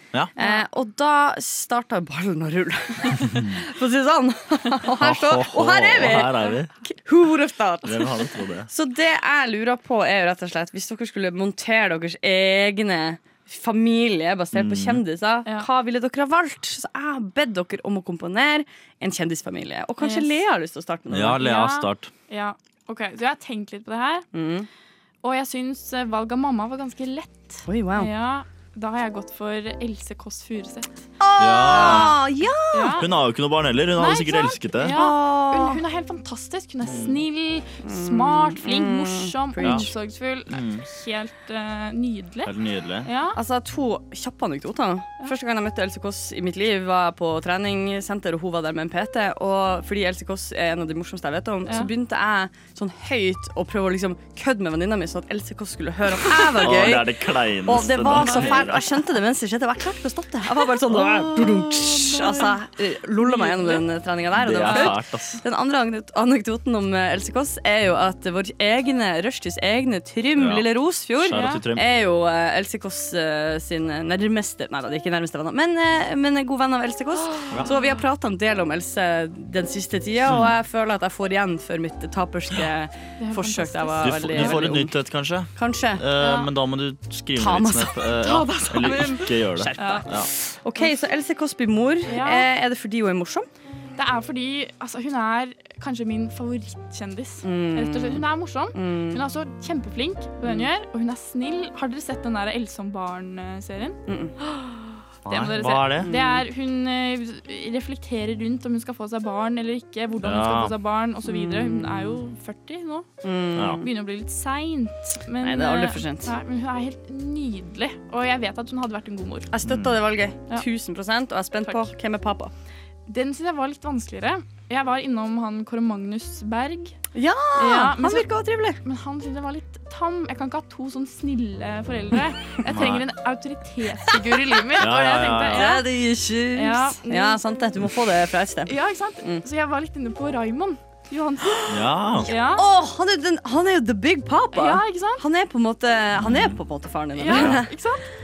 Ja. Eh, og da starta ballen å rulle, for å si det sånn. og her står Og her er vi! Og her er vi. Who would have thought? Hvem hadde trodd det? Så det jeg lurer på er jo rett og slett Hvis dere skulle montere deres egne familie basert på kjendiser, Ja. hva ville dere ha valgt? Så jeg har bedt dere om å komponere en kjendisfamilie. Og kanskje Yes. Lea har lyst til å starte med det? Ja, Lea, Ja. start. Ja, ok, Så jeg har tenkt litt på det her. Mm. Og jeg syns eh, valg av mamma var ganske lett. Oi, wow. Ja, Da har jeg gått for Else Kåss Furuseth. Ja. Ah, ja. Ja. Hun har jo ikke noe barn heller. Hun Nei, hadde sikkert ikke elsket det. Ja, Mm. hun, hun er helt fantastisk. Hun er snill, smart, flink, morsom, omsorgsfull. Helt eh, nydelig. Helt nydelig. Ja. Altså, To kjappe anekdoter. Første gang jeg møtte Else Kåss i mitt liv, var jeg på treningssenter, og hun var der med en PT. Og fordi Else Kåss er en av de morsomste jeg vet om, Ja. så begynte jeg sånn høyt å prøve å liksom kødde med venninna mi, sånn at Else Kåss skulle høre at jeg var Å, gøy. det er det kleineste. Og det var den så kan fælt. gjøre. Jeg skjønte det mens det skjedde. og Jeg klarte ikke å stoppe det. Jeg var bare sånn Altså, jeg, eh, lolla meg gjennom den treninga der, og Det det var er flaut. fælt, ass. Den andre anek- anekdoten om eh, Else Kåss er jo at vår egne Rushtids egne Trym, Ja. lille Rosfjord, Skjæra til Trym. er jo eh, Else Kåss eh, sin nærmeste Nei da, det er ikke nærmeste venner, men, eh, men en god venn av Else Kåss. Så vi har prata en del om Else den siste tida, og jeg føler at jeg får igjen for mitt taperske Det er forsøk da Du, jeg var f- veldig, du får et veldig ung. nytt et, kanskje. Kanskje. Eh, Men da må du skrive Ta ned meg litt snap. eh, Ta ja. deg sammen. Eller ikke gjør det. Ja. Ok, Så Else Kåss blir mor. Ja. Eh, Er det fordi hun er morsom? Det er fordi altså, hun er kanskje min favorittkjendis. Rett og slett. Hun er morsom. Hun er også kjempeflink på det hun gjør, og hun er snill. Har dere sett den der Else om barn-serien? Det må Nei, dere Hva se. er det? Det er Hun eh, reflekterer rundt om hun skal få seg barn eller ikke, hvordan hun skal Ja. Mm. få seg barn osv. Hun er jo 40 nå. Ja. Begynner å bli litt seint. Men, Nei, det er aldri eh, for sent. nei, Men hun er helt nydelig, og jeg vet at hun hadde vært en god mor. Jeg støtter det valget. Ja. 1000 Og jeg er spent på Takk. hvem er pappa. Den syns jeg var litt vanskeligere. Jeg var innom han Kåre Magnus Berg. Ja, Ja, men Ah, Han så- virker også trivelig. Men han syntes jeg var litt tam. Jeg kan ikke ha to sånn snille foreldre. Jeg trenger en autoritetsfigur i livet mitt. Ja, var det ja, jeg ja, tenkte. Ja, Ja. det gir kjus. Ja. Ja. sant det. Du må få det fra et sted. ja, ikke sant? Mm. Så jeg var litt inne på Raymond Johansen. Ja. Ja. Å, han, er den, han er jo the big papa! ja, ikke sant? Han er på en måte Han er på en måte faren din. Ja, ikke sant?